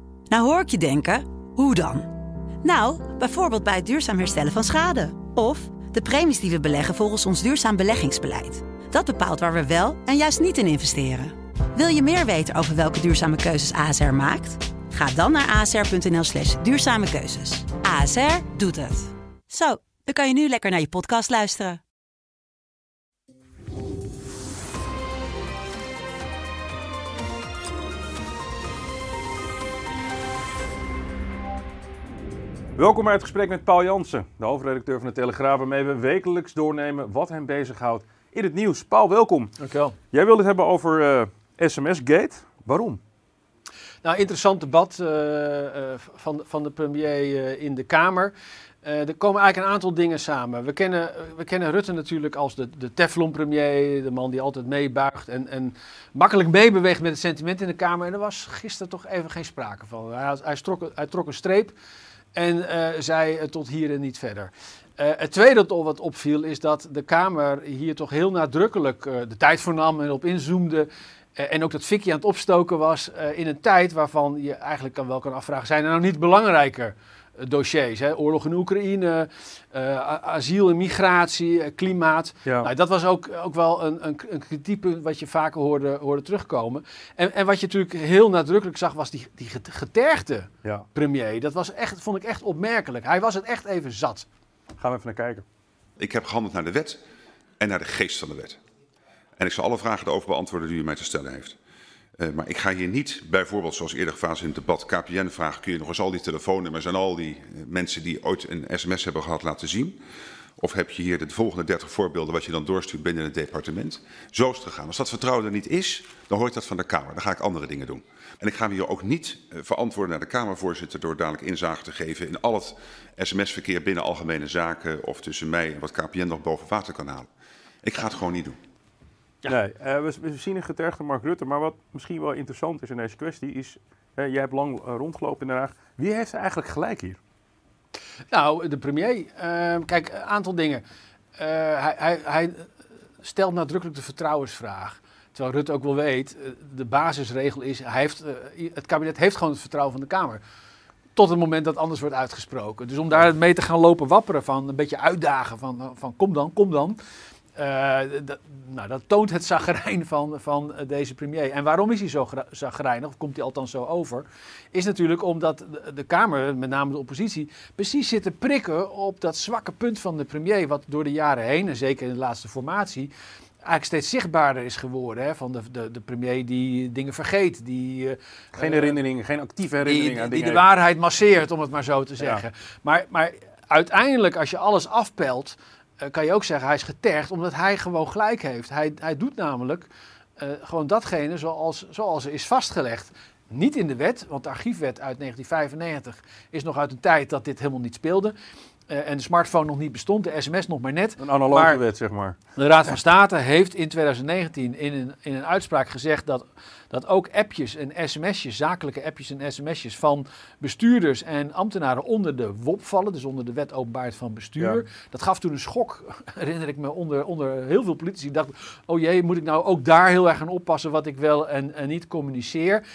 Nou hoor ik je denken, hoe dan? Nou, bijvoorbeeld bij het duurzaam herstellen van schade. Of de premies die we beleggen volgens ons duurzaam beleggingsbeleid. Dat bepaalt waar we wel en juist niet in investeren. Wil je meer weten over welke duurzame keuzes ASR maakt? Ga dan naar asr.nl/slash duurzame keuzes. ASR doet het. Zo, dan kan je nu lekker naar je podcast luisteren. Welkom bij het gesprek met Paul Jansen, de hoofdredacteur van de Telegraaf, waarmee we wekelijks doornemen wat hem bezighoudt in het nieuws. Paul, welkom. Dankjewel. Jij wilde het hebben over eh, SMS-gate. Waarom? Nou, interessant debat uh, uh, van, van de premier in de Kamer. er komen eigenlijk een aantal dingen samen. We kennen, we kennen Rutte natuurlijk als de, de Teflon-premier, de man die altijd meebuigt en, en makkelijk meebeweegt met het sentiment in de Kamer. En er was gisteren toch even geen sprake van. Hij, hij trok een streep en zei tot hier en niet verder. Uh, het tweede wat opviel is dat de Kamer hier toch heel nadrukkelijk uh, de tijd voor nam en op inzoomde. Uh, en ook dat Vicky aan het opstoken was in een tijd waarvan je eigenlijk kan wel kan afvragen: zijn er nou niet belangrijker dossiers? Hè? Oorlog in Oekraïne, asiel en migratie, klimaat. Ja. Nou, dat was ook, ook wel een, een, een kritiekpunt wat je vaker hoorde, hoorde terugkomen. En, en wat je natuurlijk heel nadrukkelijk zag, was die, die getergde ja. premier. Dat was echt, vond ik echt opmerkelijk. Hij was het echt even zat. Gaan we even naar kijken. Ik heb gehandeld naar de wet en naar de geest van de wet. En ik zal alle vragen erover beantwoorden die u mij te stellen heeft. Uh, maar ik ga hier niet, bijvoorbeeld zoals eerder gefase in het debat, KPN vragen. Kun je nog eens al die telefoonnummers en al die uh, mensen die ooit een sms hebben gehad laten zien? Of heb je hier de volgende 30 voorbeelden wat je dan doorstuurt binnen het departement? Zo is het gegaan. Als dat vertrouwen er niet is, dan hoort dat van de Kamer. Dan ga ik andere dingen doen. En ik ga me hier ook niet uh, verantwoorden naar de Kamervoorzitter door dadelijk inzage te geven in al het sms-verkeer binnen algemene zaken of tussen mij en wat KPN nog boven water kan halen. Ik ga het gewoon niet doen. Ja. Nee, uh, we, we, zien een getergde Mark Rutte, maar wat misschien wel interessant is in deze kwestie is, uh, jij hebt lang rondgelopen in Den Haag, wie heeft eigenlijk gelijk hier? Nou, de premier. Uh, kijk, een aantal dingen. Hij, hij, hij stelt nadrukkelijk de vertrouwensvraag. Terwijl Rutte ook wel weet, de basisregel is, hij heeft, het kabinet heeft gewoon het vertrouwen van de Kamer. Tot het moment dat anders wordt uitgesproken. Dus om daar mee te gaan lopen wapperen van, een beetje uitdagen van, van kom dan, kom dan. Uh, dat, nou, dat toont het zagrijn van, van deze premier. En waarom is hij zo zagrijnig, of komt hij althans zo over? Is natuurlijk omdat de, de, Kamer, met name de oppositie, precies zit te prikken op dat zwakke punt van de premier. Wat door de jaren heen, en zeker in de laatste formatie, eigenlijk steeds zichtbaarder is geworden. Hè, van de, de, de premier die dingen vergeet. Die, uh, geen herinneringen, geen actieve herinneringen die, aan die de waarheid masseert, om het maar zo te zeggen. Ja. Maar, maar uiteindelijk, als je alles afpelt, kan je ook zeggen hij is getergd omdat hij gewoon gelijk heeft. Hij, hij doet namelijk uh, gewoon datgene zoals, zoals er is vastgelegd. Niet in de wet, want de archiefwet uit 1995 is nog uit een tijd dat dit helemaal niet speelde. Uh, en de smartphone nog niet bestond, de sms nog maar net. Een analoge maar wet, zeg maar. De Raad van State heeft in 2019 in een, in een uitspraak gezegd dat, dat ook appjes en sms'jes, zakelijke appjes en sms'jes van bestuurders en ambtenaren onder de WOP vallen, dus onder de wet openbaarheid van bestuur. Ja. Dat gaf toen een schok, herinner ik me, onder, onder heel veel politici. Die dachten, oh jee, moet ik nou ook daar heel erg gaan oppassen wat ik wel en, en niet communiceer.